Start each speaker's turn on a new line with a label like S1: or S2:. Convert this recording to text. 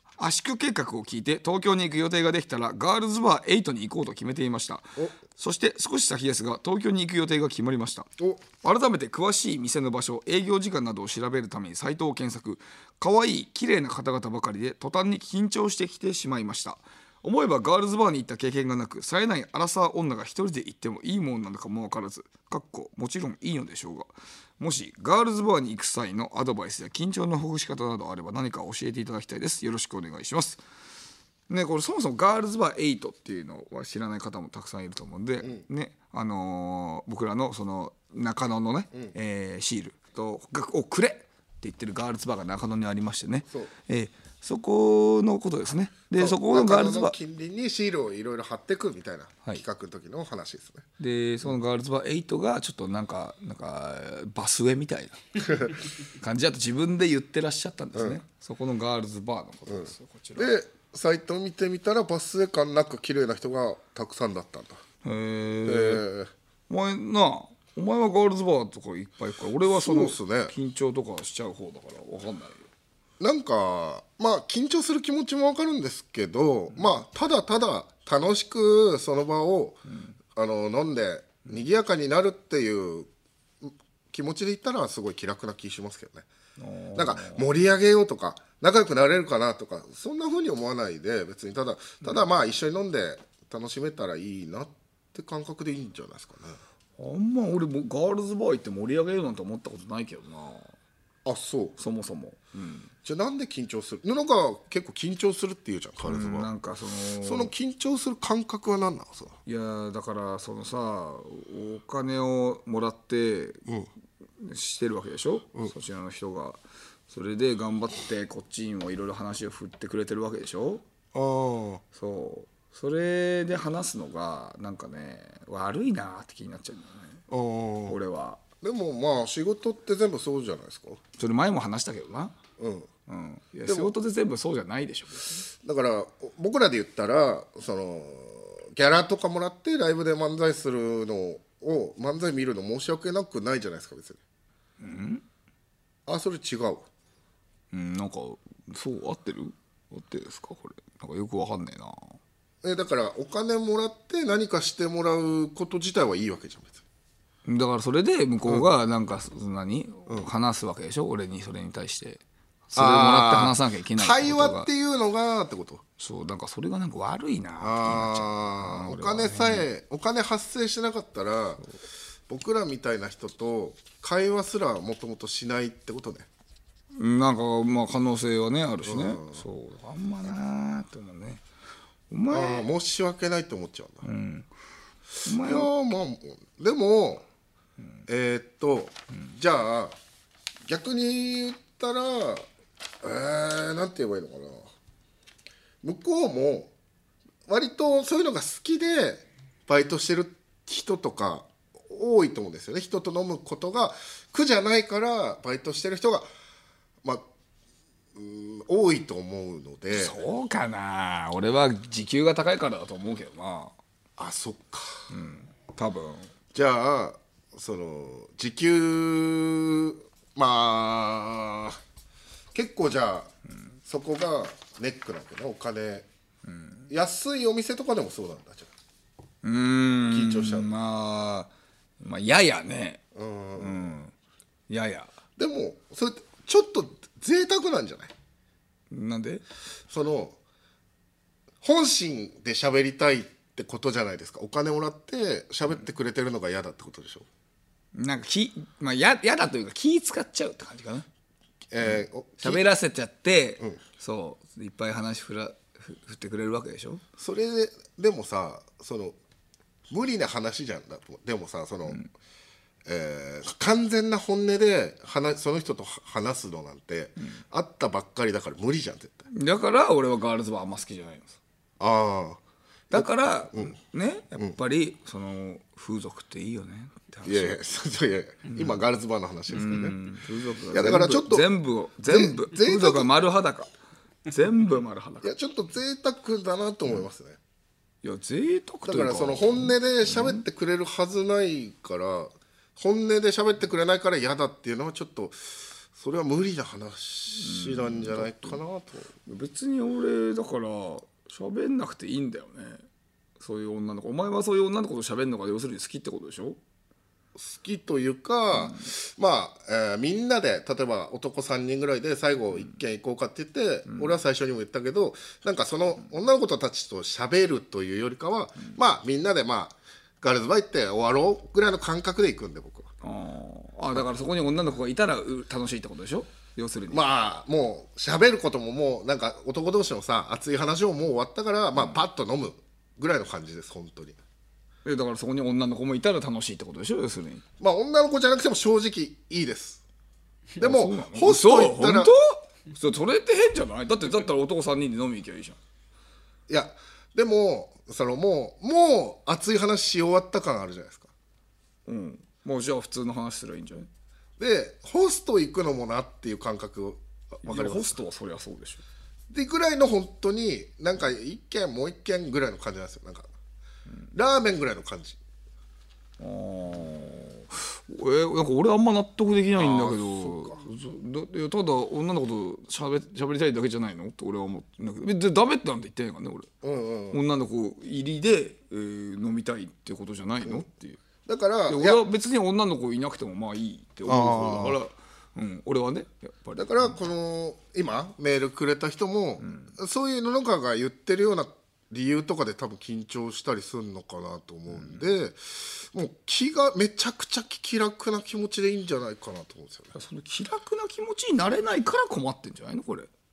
S1: 圧縮計画を聞いて東京に行く予定ができたらガールズバー8に行こうと決めていましたそして少し先ですが東京に行く予定が決まりました
S2: お
S1: 改めて詳しい店の場所営業時間などを調べるためにサイトを検索可愛い綺麗な方々ばかりで途端に緊張してきてしまいました思えばガールズバーに行った経験がなく冴えないアラサー女が一人で行ってもいいものなのかも分からずかっこもちろんいいのでしょうがもしガールズバーに行く際のアドバイスや緊張のほぐし方などあれば何か教えていただきたいですよろしくお願いしますね、これそもそもガールズバー8っていうのは知らない方もたくさんいると思うんで、ねあのー僕らのその中野のね、えーシールとがをくれって言ってるガールズバーが中野にありましてね
S2: そう
S1: えーそこのことですねでそこのガールズバ
S2: 中
S1: ー
S2: 野の近隣にシールをいろいろ貼ってくみたいな
S1: はい
S2: 企画の時の話ですね
S1: でそのガールズバー8がちょっとなんかなんかバス上みたいな感じだと自分で言ってらっしゃったんですね、そこのガールズバーのことです、こちら
S2: でサイトを見てみたらバスエ感なく綺麗な人がたくさんだったんだ
S1: へ
S2: え
S1: ー
S2: ー
S1: お前なお前はガールズバーとかいっぱい行くから俺はその
S2: そうっすね
S1: 緊張とかしちゃう方だから分かんないよ
S2: なんかまあ緊張する気持ちもわかるんですけど、まあただただ楽しくその場を、あの飲んで賑やかになるっていう気持ちで言ったらすごい気楽な気しますけどねなんか盛り上げようとか仲良くなれるかなとかそんな風に思わないで別にただただまあ一緒に飲んで楽しめたらいいなって感覚でいいんじゃないですかね
S1: あんま俺もガールズバー行って盛り上げようなんて思ったことないけどな
S2: あそう
S1: そもそも、うん
S2: じゃあなんで緊張する布川結構緊張するっていうじゃんカールズバー
S1: なんかその
S2: その緊張する感覚は何なのさ
S1: いやーだからそのさお金をもらってしてるわけでしょ、そちらの人がそれで頑張ってこっちにもいろいろ話を振ってくれてるわけでしょ
S2: あ
S1: そうそれで話すのがなんかね悪いなーって気になっちゃうんだよね
S2: あで
S1: 俺は
S2: もまあ仕事って全部そうじゃないですか
S1: それ前も話したけどな、
S2: うん
S1: うん、いや仕事で全部そうじゃないでしょ
S2: だからお僕らで言ったらそのギャラとかもらってライブで漫才するのを漫才見るの申し訳なくないじゃないですか別にうんあそれ違う
S1: うんなんかそう合ってる合ってるですかこれなんかよくわかんねえな
S2: えだからお金もらって何かしてもらうこと自体はいいわけじゃん別に
S1: だからそれで向こうがなんか、そんなに話すわけでしょ、俺にそれに対してそれをもらって話さなきゃいけない
S2: 会
S1: ことが
S2: 話っていうのがってこと
S1: そうなんかそれがなんか悪いな
S2: ああお金さえお金発生しなかったら僕らみたいな人と会話すらもともとしないってことね
S1: なんかまあ可能性はねあるしねそうあんまなーって思うねお前
S2: ああ申し訳ないと思っちゃうんだ、
S1: お前
S2: いや
S1: は
S2: ーまあでも、えーっと、じゃあ逆に言ったらえー、なんて言えばいいのかな向こうも割とそういうのが好きでバイトしてる人とか多いと思うんですよね人と飲むことが苦じゃないからバイトしてる人がまあうん多いと思うので
S1: そうかな俺は時給が高いからだと思うけどな
S2: あそっか
S1: 多分
S2: じゃあその時給まあ結構じゃあ、そこがネックなんだねお金、安いお店とかでもそうなんだじゃ
S1: うーん
S2: 緊張しちゃう
S1: まあまあややねうん、やや
S2: あでもそれちょっと贅沢なんじゃない
S1: なんで
S2: その本心で喋りたいってことじゃないですかお金もらって喋ってくれてるのが嫌だってことでしょ、
S1: なんかき、まあ、ややだというか気使っちゃうって感じかな
S2: えーお
S1: 喋らせちゃって、そういっぱい話ふらふ振ってくれるわけでしょ
S2: それででもさその無理な話じゃんだとでもさその、えー完全な本音で話その人とは話すのなんて、会ったばっかりだから無理じゃん絶対
S1: だから俺はガールズバーあんま好きじゃないんです
S2: あ
S1: だから、ねやっぱり、その風俗っていいよねって
S2: あ
S1: 話
S2: いやいやそういやいや今ガールズバーの話ですからね、
S1: 風俗
S2: いやだからちょっと
S1: 全部を全部
S2: ぜ
S1: 風俗は丸裸全部丸
S2: い
S1: 裸い
S2: やちょっと贅沢だなと思いますね、
S1: や贅沢とい
S2: だか
S1: うから
S2: その本音で喋ってくれるはずないから、本音で喋ってくれないから嫌だっていうのはちょっとそれは無理な話なんじゃないかなと、
S1: 別に俺だから喋んなくていいんだよねそういう女の子お前はそういう女の子と喋んのが要するに好きってことでしょ
S2: 好きというか、まあ、えーみんなで例えば男3人ぐらいで最後一軒行こうかって言って、俺は最初にも言ったけどなんかその女の子たちと喋るというよりかは、まあみんなでまあガールズバイって終わろうぐらいの感覚で行くんで僕は
S1: あーあだからそこに女の子がいたらう楽しいってことでしょ要するに、
S2: まあもう喋ることももうなんか男同士のさ熱い話をもう終わったから、まあパッと飲むぐらいの感じです本当に
S1: えだからそこに女の子もいたら楽しいってことでしょ要するに
S2: まあ女の子じゃなくても正直いいですでもホス
S1: 嘘
S2: ト行ったら
S1: 本当そそれって変じゃないだってだったら男3人で飲み行けばいいじゃん
S2: いやでもそのもうもう熱い話し終わった感あるじゃないですか
S1: うんもうじゃあ普通の話すればいいんじゃない
S2: でホスト行くのもなっていう感覚わかり
S1: いや
S2: ま
S1: ホ
S2: す
S1: ストはそりゃそうでしょ
S2: でぐらいの本当になんか一軒もう一軒ぐらいの感じなんですよなんか、ラーメンぐらいの感じ
S1: あーえなんか俺あんま納得できないんだけどそだいやただ女の子としゃべしゃべりたいだけじゃないのって俺は思ってんだけど別にダメってなんて言ってないからね俺、女の子入りで、えー飲みたいってことじゃないのっていう
S2: だから
S1: で
S2: い
S1: 俺
S2: や
S1: は別に女の子いなくてもまあいいって思う方だから、うん、俺はねやっぱり
S2: だからこの今メールくれた人も、そういう野中が言ってるような理由とかで多分緊張したりするのかなと思うんで、もう気がめちゃくちゃ気楽な気持ちでいいんじゃないかなと思うんですよね
S1: その気楽な気持ちになれないから困ってんじゃないのこれ